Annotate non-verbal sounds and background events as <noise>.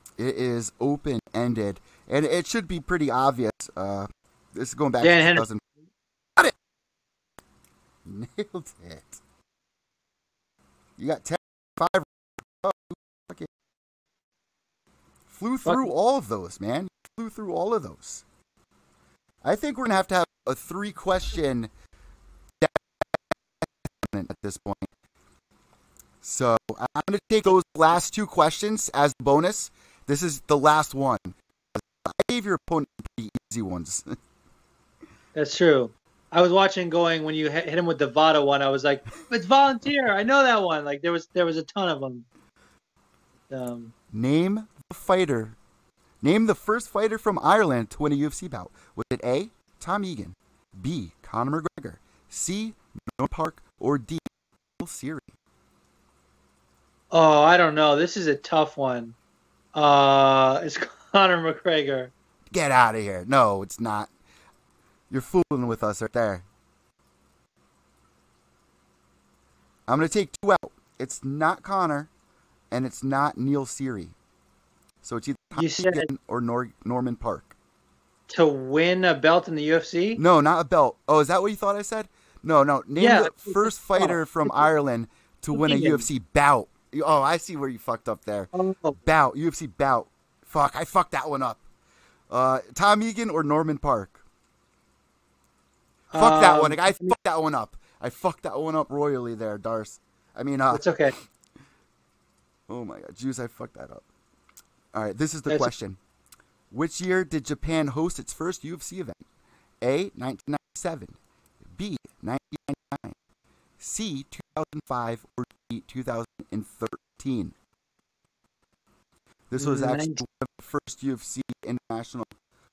It is open ended, and it should be pretty obvious. Uh, this is going back Dan to Henry. 2000. Got it. Nailed it. You got 10, 5. Oh, okay. Flew through all of those, man. Flew through all of those. I think we're gonna have to have a three question <laughs> at this point. So I'm gonna take those last two questions as the bonus. This is the last one. I gave your opponent pretty easy ones. <laughs> That's true. I was watching going when you hit him with the Vada one. I was like, it's volunteer. I know that one. Like there was there was a ton of them. Um, Name the fighter. Name the first fighter from Ireland to win a UFC bout. Was it A. Tom Egan, B. Conor McGregor, C. Noah Park, or D. Seery? oh, I don't know. This is a tough one. Uh, it's <laughs> Conor McGregor. Get out of here. No, it's not. You're fooling with us right there. I'm going to take two out. It's not Connor, and it's not Neil Seery. So it's either You said- or Nor- Norman Parke. To win a belt in the UFC? No, not a belt. Oh, is that what you thought I said? No, no. Name Yeah, the first fighter from Ireland to win a UFC bout. Oh, I see where you fucked up there. Oh, Bout, UFC bout. Fuck, I fucked that one up. Uh, Tom Egan or Norman Parke? Fuck that um, one. I fucked that one up. I fucked that one up royally there, Darce. I mean, uh, It's okay. <laughs> oh my god, Juice, I fucked that up. All right, this is the That's- question. Which year did Japan host its first UFC event? A. 1997. B. 1999. C. 2005 or D. 2013. This was actually Nineteen- one of the first UFC international